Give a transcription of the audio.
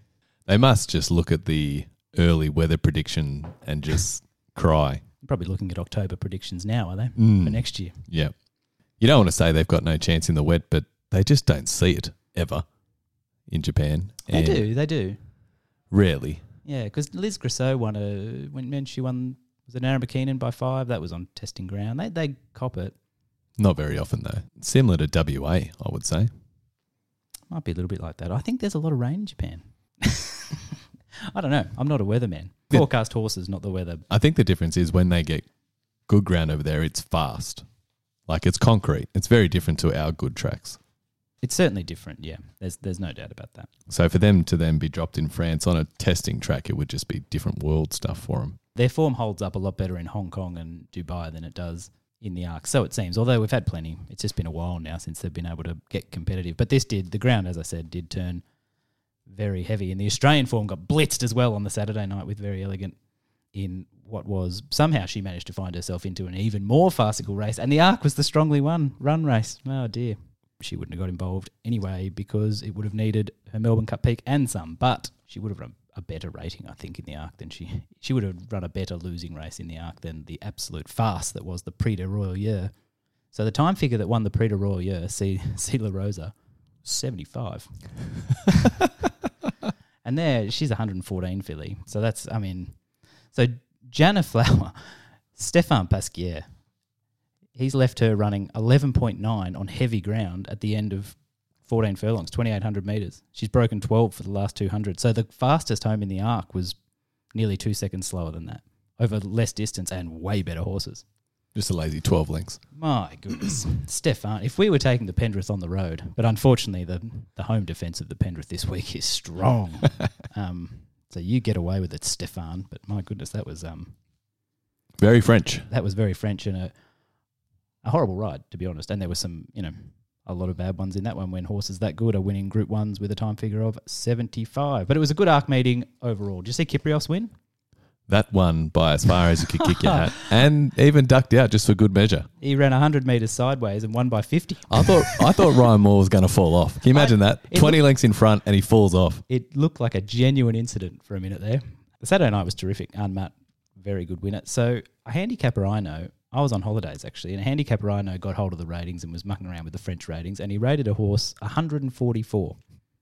They must just look at the early weather prediction and just cry. Probably looking at October predictions now, are they? Mm. For next year. Yeah. You don't want to say they've got no chance in the wet, but they just don't see it ever in Japan. They And do, they do. Rarely. Yeah, because Lys Gracieux won a when, when she won was it Narrabeen by five? That was on testing ground. They they cop it. Not very often, though. Similar to WA, I would say. Might be a little bit like that. I think there's a lot of rain in Japan. I don't know. I'm not a weatherman. Forecast horses, not the weather. I think the difference is when they get good ground over there, it's fast. Like it's concrete. It's very different to our good tracks. It's certainly different. Yeah, there's there's no doubt about that. So for them to then be dropped in France on a testing track, it would just be different world stuff for them. Their form holds up a lot better in Hong Kong and Dubai than it does in the Arc. So it seems. Although we've had plenty, it's just been a while now since they've been able to get competitive. But this did the ground, as I said, did turn very heavy, and the Australian form got blitzed as well on the Saturday night with Verry Elleegant. In what was somehow she managed to find herself into an even more farcical race, and the Arc was the strongly won run race. Oh dear, she wouldn't have got involved anyway because it would have needed her Melbourne Cup peak and some, but she would have run a better rating, I think, in the Arc than she she would have run a better losing race in the Arc than the absolute farce that was the Prix de Royallieu. So the time figure that won the Prix de Royallieu, C. C. La Rosa, seventy five. and there she's 114 filly. So that's I mean so Jana Flower, Stéphane Pasquier, he's left her running 11.9 on heavy ground at the end of 14 furlongs, 2,800 metres. She's broken 12 for the last 200. So the fastest home in the arc was nearly two seconds slower than that over less distance and way better horses. Just a lazy 12 lengths. My goodness. Stefan, if we were taking the Pendrith on the road, but unfortunately the, the home defence of the Pendrith this week is strong. um, so you get away with it, Stefan. But my goodness, that was um Very French. that was very French and a a horrible ride, to be honest. And there was some, you know, a lot of bad ones in that one when horses that good are winning Group Ones with a time figure of seventy five. But it was a good arc meeting overall. Did you see Kyprios win? That one by as far as you could kick your hat, and even ducked out just for good measure. He ran 100 metres sideways and won by 50. I thought I thought Ryan Moore was going to fall off. Can you imagine that? it Twenty lengths in front, and he falls off. It looked like a genuine incident for a minute there. The Saturday night was terrific. And Matt, very good winner. So a handicapper I know, I was on holidays actually, and a handicapper I know got hold of the ratings and was mucking around with the French ratings, and he rated a horse 144.